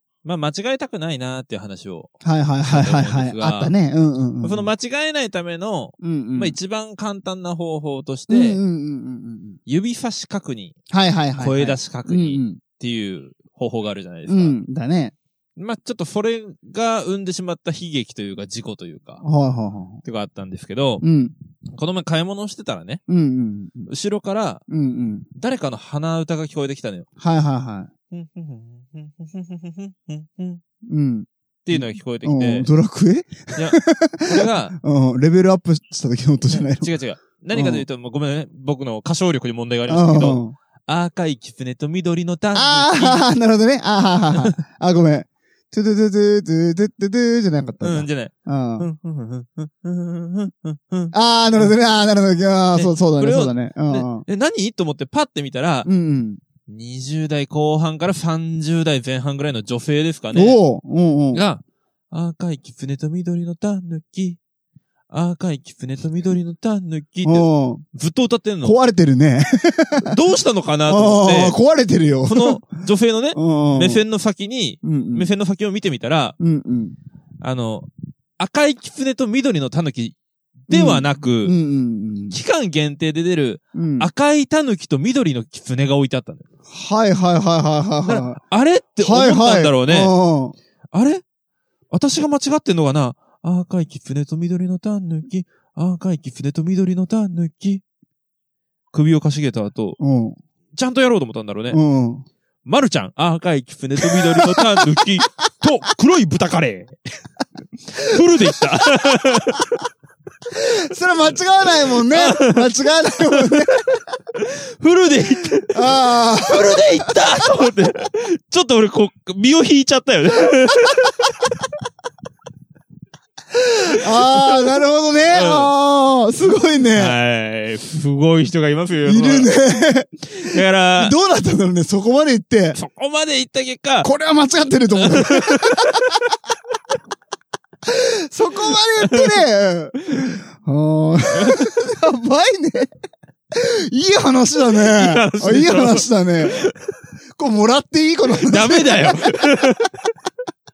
まあ、間違えたくないなーっていう話を、はいはいはいはいはい。あったね。うんうんうん。その間違えないための、うんうん。まあ、一番簡単な方法としうんうんうんて、うんうん。指差し確認、はいはいはいはい。声出し確認っうんていう方法があるじゃないですうか。ん。うん。だね。まあ、ちょっとそれが生んでしまった悲劇というか事故というか、はいはいはっていうかあったんですけどい。、うん。この前買い物をしてたらね、うんうんうん。後ろからうんうん。誰かの鼻歌が聞こえてきたのよ。はいはいはふんふんふんふんふんふんふんふんふんっい。うん。ていうのが聞こえてきうてん、ドラクエいや、これが、うん。レベルアップした時の音じゃない違う違う。何かというと、もうごめんね、僕の歌唱力に問題がありましたけのうど、ん赤い狐と緑のタンああ、なるほどね。ああ、はーはーはーあ、ごめん。トゥトゥトゥトゥトゥトゥトゥじゃなかったうんだ。ん、じゃない。うんうんうんうんうんうんうんうんうんああ、なるほどね。ああ、なるほど。ああ、ねそう、そうだこね。れをそうだね。うんうん。でえ、何と思ってパッて見たらう、ん20代後半から30代前半ぐらいの女性ですかうん。ね。おおうんうん。が、赤い狐と緑のタヌキ。赤い狐と緑のタヌキっておずっと歌ってんの。壊れてるね。どうしたのかなとお思って、壊れてるよ。こ の女性のね、の目、線の先に、うんうん。目線の先を見てみたら、うんうん。あの、赤い狐と緑の狸ではなく、うんうん期間限定で出るうん。うん。赤い狸と緑の狐が置いてあったのよ。はいはいはいはいはいはあれってい。思ったんだろうね。はいはあれ私が間違ってんのかな赤い狐と緑の狸、赤い狐と緑の狸。首をかしげた後、いうん。ちゃんとやろうと思ったんだろうね。うん。うん。まるちゃん、赤い狐と緑の狸と黒い豚カレ ー。フルでいった。それ間違わないも んね。間違わないもんね。フルでいった。ああ。フルで行ったと思って。 ちょっと俺、こう、身を引いちゃったよ ね。ああ、なるほどね。ああ、すごいね。はい。すごい人がいますよ。いるね。だから、どうなったんだろうね。そこまで行って、そこまで行った結 果、これは間違ってる と思う。そこまで言ってね。ああ。やばいね。いい話だね。あいいいい話話だね。これもらっていいこの話。ダメ だよ。